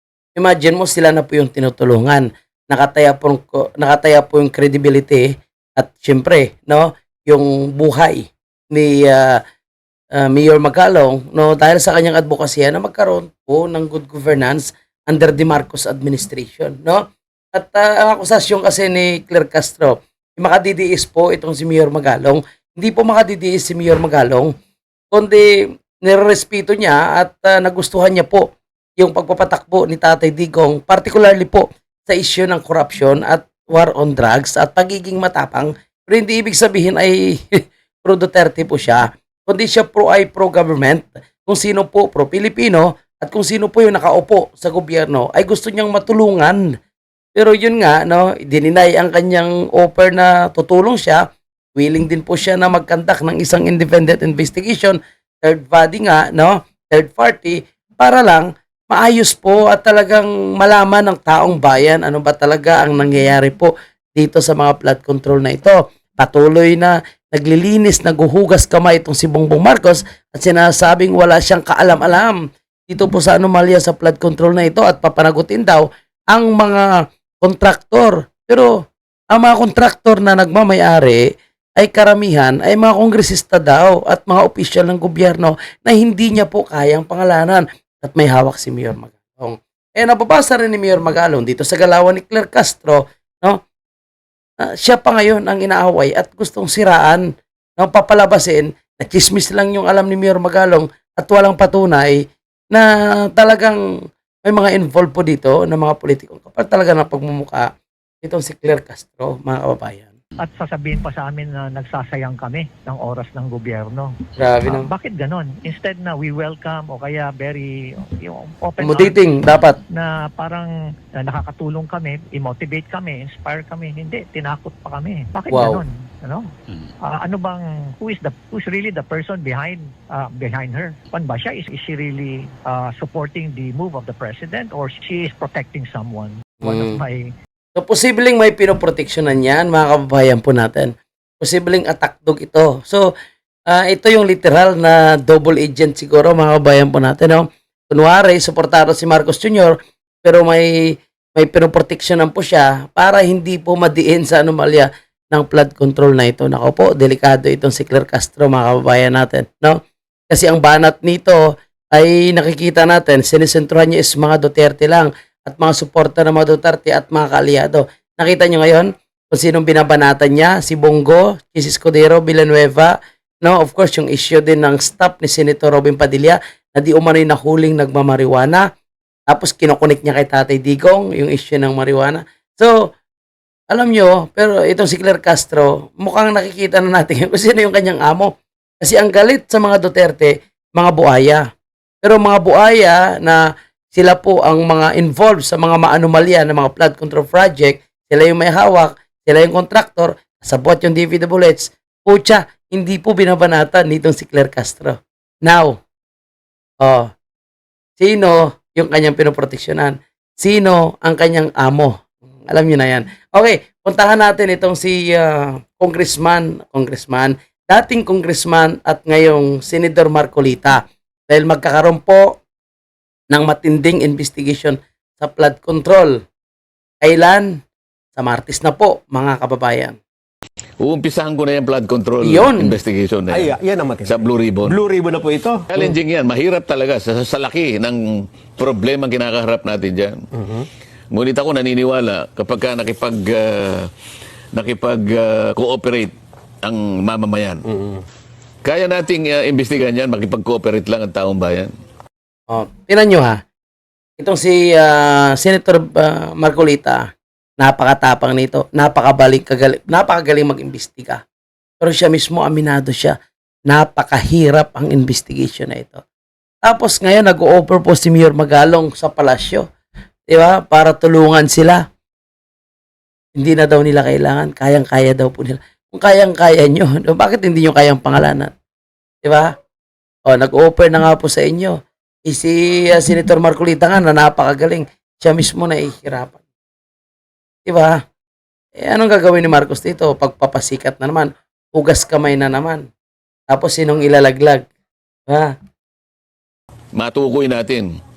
Imagine mo sila na po yung tinutulungan. Nakataya po, nakataya po yung credibility at syempre, no, yung buhay ni ah, ah, Mayor Magalong no dahil sa kanyang advokasya na magkaroon po ng good governance under the Marcos administration no at ah, ang akusasyon kasi ni Claire Castro makadidiis po itong si Mayor Magalong hindi po makadidiis si Mayor Magalong kundi nirespeto niya at ah, nagustuhan niya po yung pagpapatakbo ni Tatay Digong, particularly po sa issue ng corruption at war on drugs at pagiging matapang. Pero hindi ibig sabihin ay pro Duterte po siya, kundi siya pro ay pro-government. Kung sino po pro-Pilipino at kung sino po yung nakaupo sa gobyerno ay gusto niyang matulungan. Pero yun nga, no, dininay ang kanyang offer na tutulong siya. Willing din po siya na magkandak ng isang independent investigation, third body nga, no, third party, para lang maayos po at talagang malaman ng taong bayan ano ba talaga ang nangyayari po dito sa mga flood control na ito. Patuloy na naglilinis, naguhugas kamay itong si Bongbong Marcos at sinasabing wala siyang kaalam-alam dito po sa anomalya sa flood control na ito at papanagutin daw ang mga kontraktor. Pero ang mga kontraktor na nagmamayari ay karamihan ay mga kongresista daw at mga opisyal ng gobyerno na hindi niya po kayang pangalanan at may hawak si Mayor Magalong. Eh nababasa rin ni Mayor Magalong dito sa galawan ni Claire Castro, no? Ah, siya pa ngayon ang inaaway at gustong siraan, no, papalabasin na chismis lang yung alam ni Mayor Magalong at walang patunay na talagang may mga involved po dito na mga politiko. Kapag talaga ng pagmumuka itong si Claire Castro, mga kababayan. At sasabihin pa sa amin na nagsasayang kami ng oras ng gobyerno. Grabe na. bakit ganon? Instead na we welcome o kaya very yung open Accommodating dapat. na parang na nakakatulong kami, i-motivate kami, inspire kami. Hindi, tinakot pa kami. Bakit Wow. ganon? Ano? Ah, ano bang who is the who's really the person behind ah, behind her? Pan ba siya? Is, is she really ah, supporting the move of the president or she is protecting someone? One of Mm. my So, posibleng may pinoproteksyonan yan, mga kababayan po natin. Posibleng attack dog ito. So, ah, ito yung literal na double agent siguro, mga kababayan po natin. No? Kunwari, suportado si Marcos Jr., pero may may pinoproteksyonan po siya para hindi po madiin sa anomalya ng flood control na ito. Nako po, delikado itong si Claire Castro, mga kababayan natin. No? Kasi ang banat nito ay nakikita natin, sinisentruhan niya is mga Duterte lang at mga suporta ng mga Duterte at mga kaalyado. Nakita niyo ngayon kung sinong binabanatan niya, si Bongo, si Escudero, Villanueva, no, of course, yung issue din ng stop ni Senator Robin Padilla na di umano'y nahuling nagmamariwana. Tapos kinokonek niya kay Tatay Digong yung issue ng marijuana. So, alam nyo, pero itong si Claire Castro, mukhang nakikita na natin kung sino yung kanyang amo. Kasi ang galit sa mga Duterte, mga buaya. Pero mga buaya na sila po ang mga involved sa mga maanomalya ng mga flood control project, sila yung may hawak, sila yung kontraktor, sabot yung DPWH, pucha, hindi po binabanatan nitong si Claire Castro. Now, oh, sino yung kanyang pinoproteksyonan? Sino ang kanyang amo? Alam niyo na yan. Okay, puntahan natin itong si ah, congressman, congressman, dating congressman at ngayong Senator Marcolita. Dahil magkakaroon po ng matinding investigation sa flood control. Kailan? Sa Martis na po, mga kababayan. Uumpisahan ko na yung flood control Yun. investigation na Ay, yan. yan ang matindi. Sa Blue Ribbon. Blue Ribbon na po ito. Challenging yan. Mahirap talaga sa, sa laki ng problema kinakaharap natin dyan. Ngunit ako naniniwala kapag ka nakipag, ah, nakipag ah, cooperate ang mamamayan. Kaya nating ah, imbestigahan yan, makipag-cooperate lang ang taong bayan. Oh, tinan nyo ha. Itong si ah, Senator ah, Marcolita, napakatapang nito, napakabalik, kagaling, napakagaling mag-imbestiga. Pero siya mismo, aminado siya, napakahirap ang investigation na ito. Tapos ngayon, nag-o-offer po si Mayor Magalong sa palasyo, di ba, para tulungan sila. Hindi na daw nila kailangan, kayang-kaya daw po nila. Kung kayang-kaya nyo, bakit hindi nyo kayang pangalanan? Di ba? O, nag-offer na nga po sa inyo. Eh, si uh, Senator Marcolita nga na napakagaling, siya mismo nahihirapan. Di ba? Eh, anong gagawin ni Marcos dito? Pagpapasikat na naman, hugas kamay na naman. Tapos sinong ilalaglag? Ha? Matukoy natin